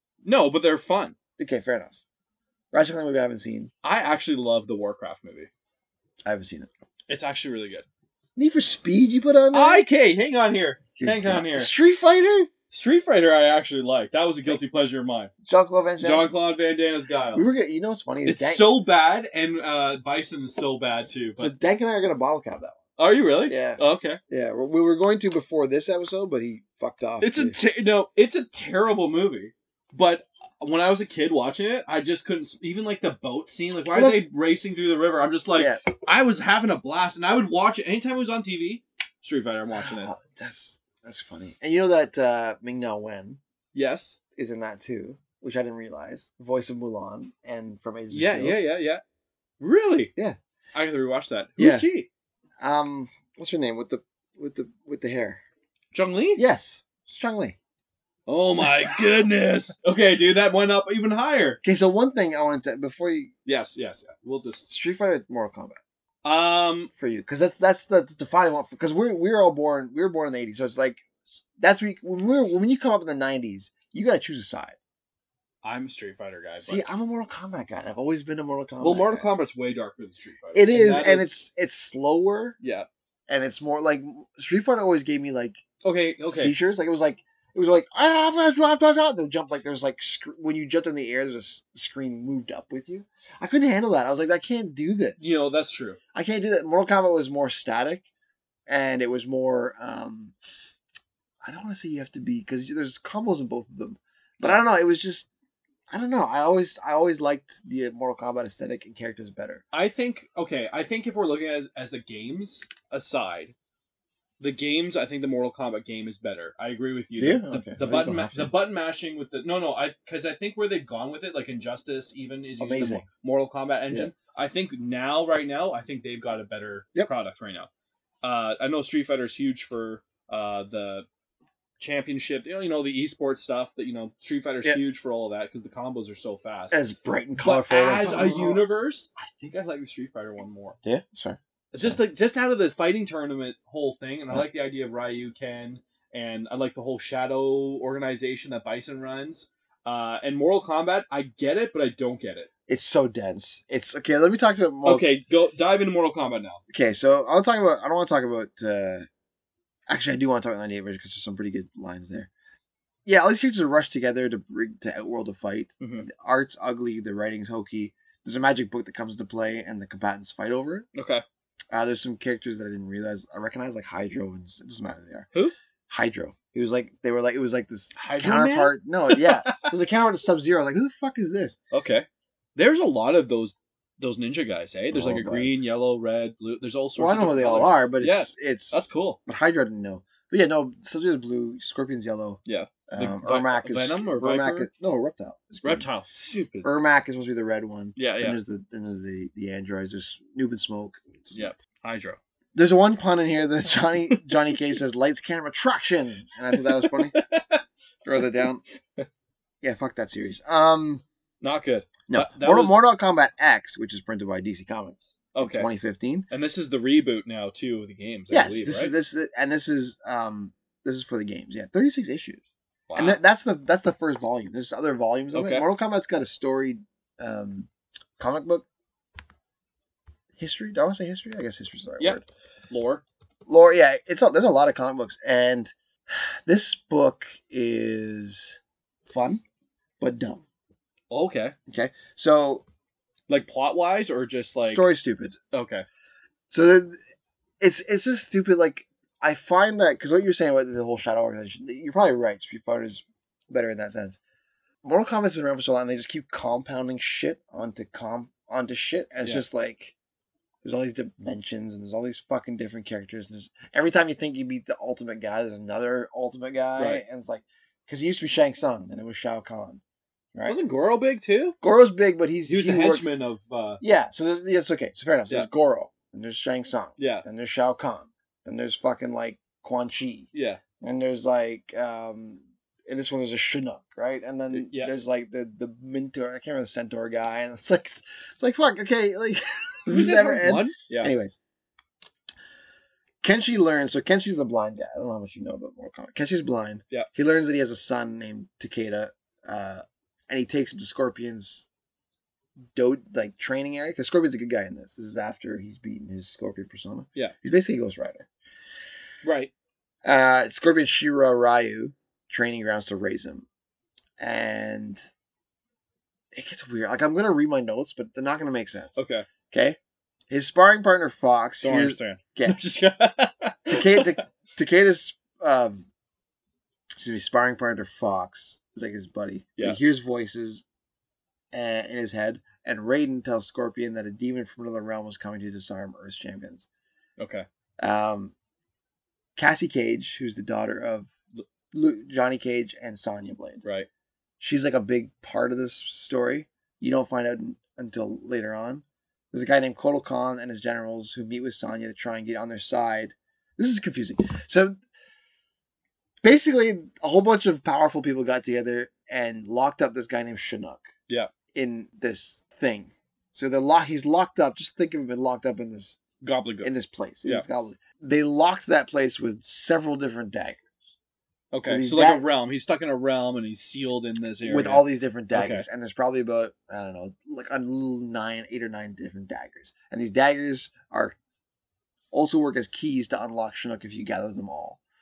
no, but they're fun. Okay, fair enough. Ratchet and Clank movie I haven't seen. I actually love the Warcraft movie. I haven't seen it. It's actually really good. Need for Speed you put on there. IK, hang on here. Good hang on God. here. Street Fighter. Street Fighter, I actually like. That was a guilty pleasure of mine. Jean Claude Van Damme. Jean Claude Van Damme's Guile. We were gonna, you know what's funny? Is It's Dank, so, so bad, and uh, Bison is so bad too. But Dank and I are gonna bottle cap that are you really? Oh, one. Yeah, Okay. yeah. We we were going to before this episode, but he fucked off. It's a dude. ter- no. It's a terrible movie. But when I was a kid watching it, I just couldn't s- even like the boat scene. Like why Well, are they racing through the river? I'm just like yeah. I was having a blast, and I would watch it anytime it was on TV. Street Fighter, I'm watching it. Oh, that's that's funny. And you know that uh, Ming Na Wen Yes. is in that too, which I didn't realize. Voice of Mulan and from Agents. of Yeah, yeah, Shield. yeah, yeah. Really? Yeah. I gotta rewatch that. Who's Yeah. she? Um, what's her name with the with the with the hair? Jung Lee? Yes, it's Chung Lee. Oh my goodness. okay, dude, that went up even higher. Okay, so one thing I wanted to before you Yes, yes, yeah. We'll just Street Fighter, Mortal Kombat. um for you because that's that's the defining one because we're we're all born we were born in the 80s so it's like that's we when we're when you come up in the 90s you gotta choose a side I'm a Street Fighter guy. But... see i'm a mortal kombat guy and i've always been a mortal kombat well, Mortal guy. Kombat's way darker than Street Fighter. it is that and it's it's slower yeah. and it's more like street fighter always gave me like Okay, okay. seizures like it was like it was like ah, blah, blah, blah, blah. they'll jump like there's like sc- when you jumped in the air there's a s- screen moved up with you i couldn't handle that i was like i can't do this You know that's true. I can't do that. Mortal Kombat was more static, and it was more. Um, I don't want to say you have to be because there's combos in both of them, but I don't know. It was just I don't know. I always I always liked the Mortal Kombat aesthetic and characters better. I think okay. I think if we're looking at it as the games aside, the games. I think the Mortal Kombat game is better. I agree with you. Do you? The, the- Okay. the I button don't ma- have to. the button mashing with the no no I because I think where they've gone with it like Injustice even is using the Amazing. Mo- Mortal Kombat engine. I think now right now I think they've got a better Yep. product right now. Uh, I know Street Fighter is huge for uh, the championship. You know, you know the esports stuff that you know Street Fighter's Yeah. huge for all of that because the combos are so fast. And it's bright and But colorful. as a universe, I think I like the Street Fighter one more. yeah, sorry. Just like just out of the fighting tournament whole thing, and I Yeah. like the idea of Ryu Ken, and I like the whole shadow organization that Bison runs. Uh, and Mortal Kombat, I get it, but I don't get it. It's so dense. It's okay. Let me talk about Mortal. Okay. okay, go dive into Mortal Kombat now. Okay. So I'll talk about. I don't want to talk about. uh Actually, I do want to talk about 98 version because there's some pretty good lines there. Yeah, all these characters are rushed together to bring to outworld a fight. the art's ugly, the writing's hokey. There's a magic book that comes into play, and the combatants fight over it. Okay, Uh, there's some characters that I didn't realize I recognize, like Hydro, and s- it doesn't matter who they are. Who? Hydro. He was like they were like it was like this Hydro counterpart. No, yeah, it was a counterpart to Sub Zero. Like who the fuck is this? Man? Okay, there's a lot of those those ninja guys. Hey, there's Oh, like a but- green, yellow, red, blue. There's all sorts. Well, I of know who different they all colors. are, but it's it's That's cool. but Hydro I didn't know. But yeah, no, Sub-Zero's blue, Scorpion's yellow. Yeah. The Um, Vi- Ermac is Venom or Ermac Viper? is- no Reptile. is green. Reptile. Stupid. Ermac is supposed to be the red one. yeah, Then yeah. there's the then there's the the androids. There's Noob and Smoke. Yep. Hydra. There's one pun in here that Johnny Johnny K says lights, camera, traction, and I thought that was funny. Throw that down. Yeah, fuck that series. Um, Not good. no, That- that Mortal, was- Mortal Kombat X, which is printed by DC Comics, Okay. 2015. And this is the reboot now too of the games, I yes, believe, this right? is this and this is um this is for the games. Yeah, 36 issues, wow. and that, that's the that's the first volume. There's other volumes of Okay. it. Mortal Kombat's got a storied um comic book history. Do I want to say history? I guess history's the right Yeah. word. lore. Lore, yeah, it's a, there's a lot of comic books, and this book is fun but dumb. Oh, Okay. So Like plot wise or just like story stupid. Okay. So the, it's it's just stupid. Like I find that because what you're saying about the whole shadow organization, you're probably right. Street Fighter is better in that sense. Mortal Kombat's been around for so long, and they just keep compounding shit onto com onto shit, and it's Yeah. just like there's all these dimensions, and there's all these fucking different characters, and just, every time you think you beat the ultimate guy, there's another ultimate guy, Right. and it's like because he used to be Shang Tsung, then it was Shao Kahn, right? Wasn't Goro big too? Goro's big, but he's He was a works- henchman of uh Yeah, so there's, yeah, it's okay. So fair enough. So Yeah. there's Goro, and there's Shang Tsung. yeah. Then there's Shao Kahn. Then there's fucking like Quan Chi. Yeah. And there's like um in this one there's a Chinook, right? And then Yeah. there's like the the mentor I can't remember the centaur guy and it's like it's like fuck, okay, like this We is did never have end. one? Yeah. Anyways. Kenshi learns so Kenshi's the blind guy. I don't know how much you know about Mortal Kombat. Kenshi's blind. Yeah. He learns that he has a son named Takeda, uh, and he takes him to Scorpion's do like training area because Scorpion's a good guy in this. This is after he's beaten his Scorpion persona. Yeah. he's basically Ghost Rider. Right. Uh, Scorpion Shira Ryu training grounds to raise him, and it gets weird. Like I'm gonna read my notes, but they're not gonna make sense. Okay. Okay. His sparring partner Fox. Don't hears- understand. Yeah. I'm just kidding. Takeda, Ta- Takeda's um, excuse me, sparring partner Fox is like his buddy. Yeah. He hears voices uh, in his head, and Raiden tells Scorpion that a demon from another realm was coming to disarm Earth's champions. Okay. Um, Cassie Cage, who's the daughter of Lu- Johnny Cage and Sonya Blade, Right. she's like a big part of this story. You don't find out un- until later on. There's a guy named Kotal Khan and his generals who meet with Sonya to try and get on their side. This is confusing. So basically, a whole bunch of powerful people got together and locked up this guy named Chinook. Yeah. In this thing. So they're lo- he's locked up. Just think of him being locked up in this Gobbledygook. in this place. in Yeah. this goblin. They locked that place with several different daggers. so okay. So, these like da- a realm. He's stuck in a realm and he's sealed in this area. with all these different Okay. daggers, and there's probably about I don't know, like a little nine, eight or nine different daggers, and these daggers are also work as keys to unlock Chinook if you gather them all.